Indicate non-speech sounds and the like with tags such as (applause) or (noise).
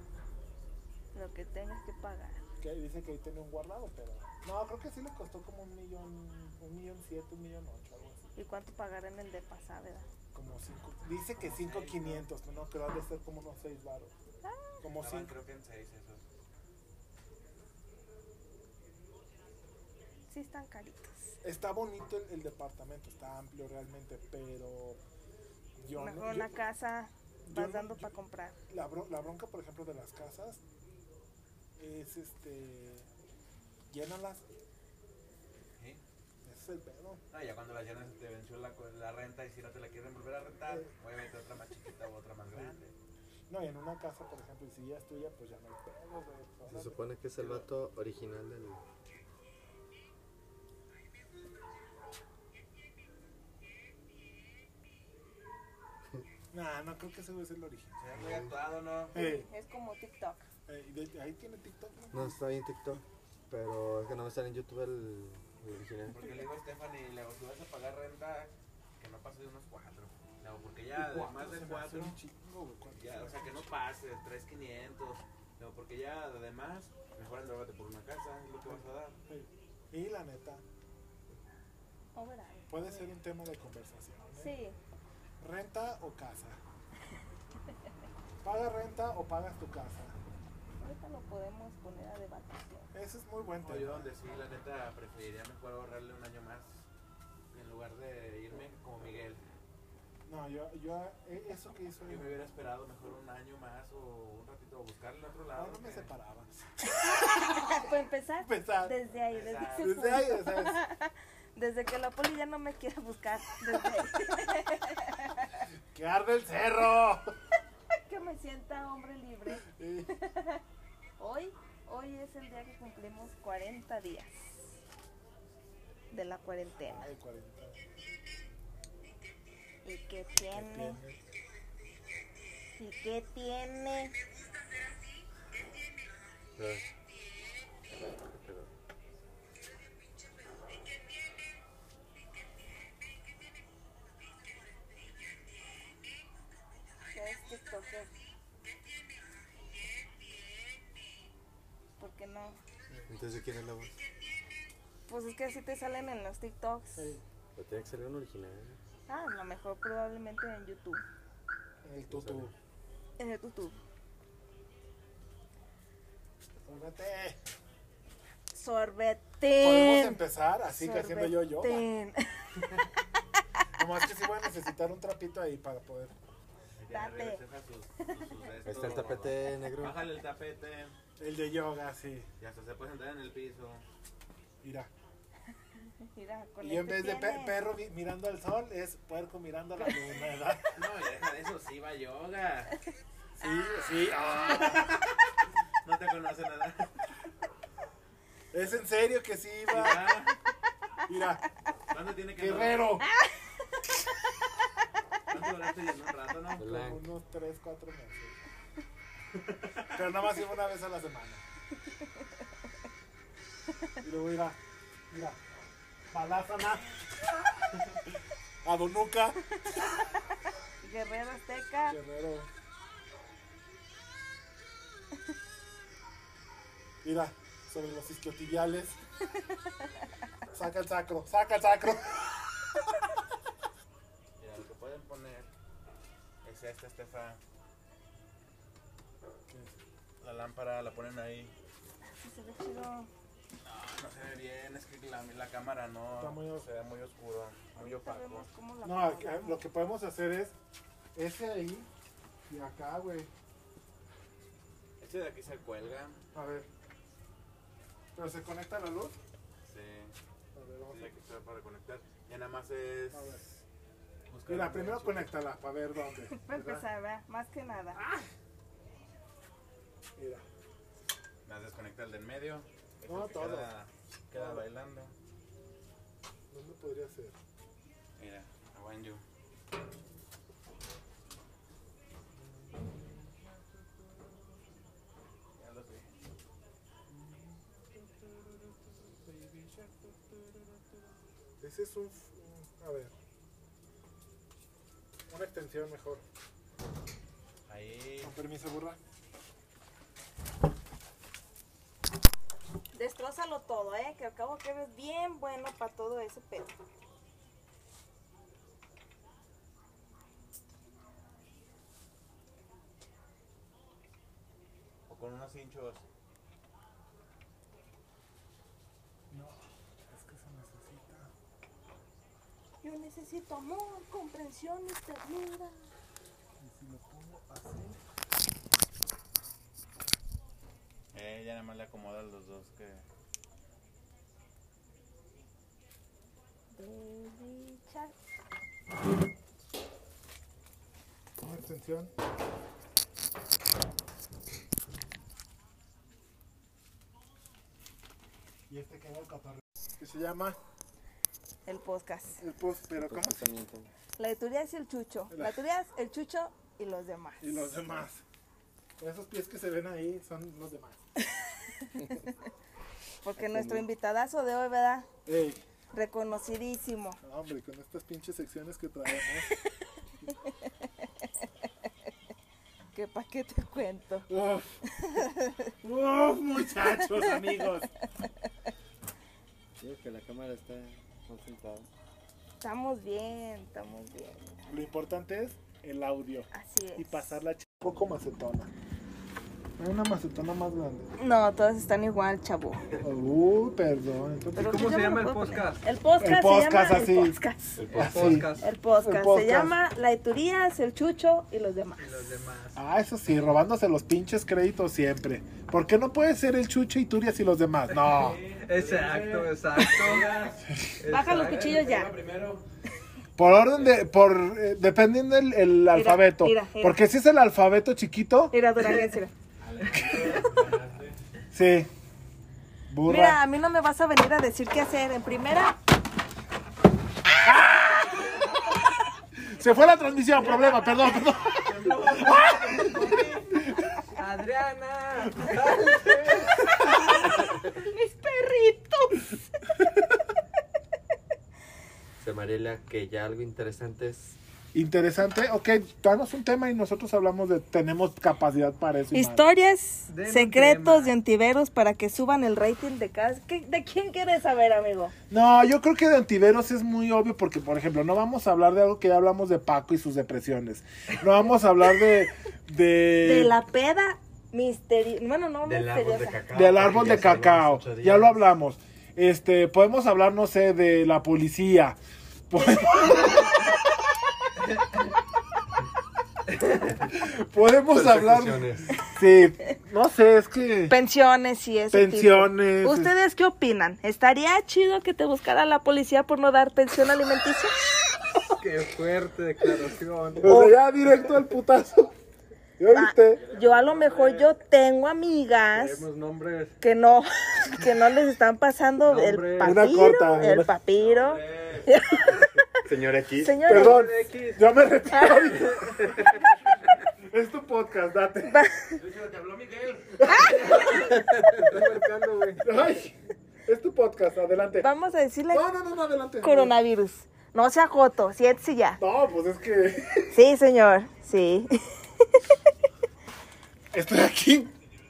Lo que tengas que pagar. Que dice que ahí tenía un guardado, pero. No, creo que sí le costó como un millón, un millón siete, un millón ocho, algo así. ¿Y cuánto pagará en el de pasada, verdad? Como cinco. Dice que Como cinco seis, quinientos, no, pero ha de ser como unos seis baros. Como Estaban cinco. creo que en seis esos. Sí, están caritos. Está bonito el, el departamento, está amplio realmente, pero. Yo no- Mejor yo- una casa yo vas no- dando yo- para comprar. la, bro- la bronca, por ejemplo, de las casas es este Llénalas. ¿Sí? Ese es el pedo. No, ya cuando la llenas te venció la, co- la renta y si no te la quieren volver a rentar, Sí. muévete otra más chiquita o otra más grande. No, y en una casa, por ejemplo, y si ya es tuya, pues ya no hay pedo, güey. Pues, Se órale. supone que es el vato original del. Nah, no creo que ese güey es el origen. Se ve muy actuado, ¿no? Eh, Es como TikTok. eh, y de- ahí tiene TikTok, ¿no? No, está ahí en TikTok. Pero es que no me sale en YouTube el, el original. Porque le digo a Stephanie, le digo, si vas a pagar renta, que no pase de unos cuatro. Le digo, porque ya, de Cuatro, más de se me hace cuatro, un chingo, güey, cuatro se ya, me o sea, hace que un no pase, tres quinientos. Le digo, porque ya, además, mejor endrógate por una casa, es lo que vas a dar. chingo. Sí. Y la neta, Overall. puede ser un tema de conversación. ¿eh? Sí. ¿Renta o casa? ¿Paga renta o pagas tu casa? Ahorita lo podemos poner a debatación. Ese es muy buen No, yo tema. donde sí, la neta, preferiría mejor ahorrarle un año más en lugar de irme como Miguel. No, yo, yo, eh, eso que hizo. Yo me hubiera esperado mejor un año más o un ratito o buscarle en otro lado. No, no me que- separaba. (laughs) Para empezar, Empezar. desde ahí, desde Empezar. ese Desde ahí, punto. o sea, Desde que la poli ya no me quiere buscar. Desde ahí. es- ¡Que arde el cerro! (laughs) que me sienta hombre libre. Sí. Hoy, hoy es el día que cumplimos 40 días de la cuarentena. Ay, 40. ¿Y qué ¿Qué tiene? tiene? ¿Y qué tiene? Ya es TikToker. ¿Por qué no? Entonces, ¿quién es la voz? Pues es que así te salen en los TikToks. Sí, Pero tiene que salir un original. Ah, a lo mejor probablemente en YouTube. el tutu. En el YouTube. Sálvate. Eh, Podemos Sorbeten. empezar así que haciendo yo yo. Sorbeten. (laughs) Nomás que sí voy a necesitar un trapito ahí para poder. que le Date. regreses sus- sus- sus de Ahí está el esto. tapete negro. Bájale el tapete. El de yoga, sí. Y hasta se puede sentar en el piso. Mira. Mira, con Y en este vez de pe- tienes. perro vi- mirando al sol, es puerco mirando la luna, ¿verdad? No, y deja de eso, sí va yoga. Sí, sí. No te conoce nada. (laughs) Es en serio que sí Sí va. va. Mira, Ah, ¿Cuándo tiene que guerrero. ¿Cuánto duraste yendo un rato, no? Como Blanc. unos 3, 4 meses. Pero nada más iba una vez a la semana. Y luego mira, mira, Balázana, Adonuca, Guerrero Azteca. Guerrero. Mira, sobre los isquiotibiales. Saca el sacro, saca el sacro. Mira, lo que pueden poner es esta, Estefa. La lámpara la ponen ahí. Se ve chido. Ah, No se ve bien, es que la, la cámara no. Está muy os- se ve muy oscuro, muy Ahorita opaco. vemos cómo la No, aquí- acomodamos. lo que podemos hacer es ese ahí y acá, güey. Este de aquí se cuelga. A ver. Pero se conecta la luz. Sí. A ver, vamos Sí, a- aquí está para conectar. Ya nada más es. A ver. buscar Mira, un primero gancho. conéctala para ver dónde. (laughs) ¿verdad? Para empezar, ¿verdad? Más que nada. Mira. Nada más desconecta el del medio. Es No, el que todo. Queda, queda Todo. bailando. ¿Dónde podría ser? Mira, aguanyo. Ya lo sé. Ese es un. f- un- A ver. Una extensión mejor. Ahí. Con permiso, burra. Destrózalo todo, ¿eh? Que al cabo que eres bien bueno para todo ese pedo. O con unos hinchos. No, es que se necesita. Yo necesito amor, comprensión y ternura. Y si lo pongo así. Eh, ya nada más le acomodan los dos que. canción. Y este que era el cotorreo. Que se llama el podcast. el post, pero ¿cómo? Comportamiento. La de Turias y el Chucho. La de Turias, el Chucho y los demás. Y los demás. Esos pies que se ven ahí son los demás. Porque nuestro invitadazo de hoy, ¿verdad? Ey, Reconocidísimo. no, hombre, con estas pinches secciones que traemos. Que pa' qué te cuento. (laughs) Uf. Uf, muchachos, amigos. Digo que la cámara está concentrada. Estamos bien, estamos bien. Lo importante es el audio Así es. y pasarla ch- un poco macetona. Hay una macetona más grande. No, todos están igual, chavo. Uy, perdón. Entonces, Pero ¿cómo yo se no llama lo el puedo poner. podcast? El podcast, El podcast, se llama así. el podcast. así? Podcast El podcast. El podcast. Se llama La Eturías, el Chucho y los demás. y los demás. Ah, eso sí, robándose los pinches créditos siempre. ¿Por qué no puede ser el Chucho y Turias y los demás? No. Exacto, exacto. Baja los Exacto. cuchillos ya. Primero, Por orden de. por eh, Dependiendo del el alfabeto. mira, mira. Porque si es el alfabeto chiquito, Mira, Duranguense, mira. sí. Burra. Mira, a mí no me vas a venir a decir qué hacer. En primera, Se fue la transmisión, problema, perdón, perdón. (laughs) Adriana. mis perritos. Se Mariela, que ya algo interesante es. Interesante. Ok, danos un tema y nosotros hablamos de. Tenemos capacidad para eso. y más. Historias, De un secretos tema. de antiveros para que suban el rating de cada... ¿Qué- ¿De quién quieres saber, amigo? No, yo creo que de antiveros es muy obvio porque, por ejemplo, no vamos a hablar de algo que ya hablamos de Paco y sus depresiones. No vamos a hablar de... De, (laughs) De la peda misteriosa. Bueno, no del árbol de misteriosa. cacao. del árbol Ah, Ya de se llevan cacao. los ocho días. Ya lo hablamos. Este, podemos hablar, no sé, de la policía. (laughs) Podemos, podemos hablar... Persecuciones. Sí, no sé, es que... Pensiones y eso. Pensiones. ¿Ustedes qué opinan? ¿Estaría chido que te buscara la policía por no dar pensión alimenticia? Qué fuerte declaración. O sea, ya directo al putazo. ¿Ya viste? Ah, yo a lo mejor yo tengo amigas Tenemos nombres. que no (laughs) que no les están pasando Hombre. el Una papiro, corta, el una- papiro. Señor aquí. Señores, Perdón, X. ya me retiro. es tu podcast, date. Te habló Miguel. Estoy marcando, güey. Ay, es tu podcast, adelante. vamos a decirle No, no, no, no, adelante. coronavirus. No sea joto, siéntese ya. No, pues es que Sí, señor. Sí. (laughs) estoy aquí.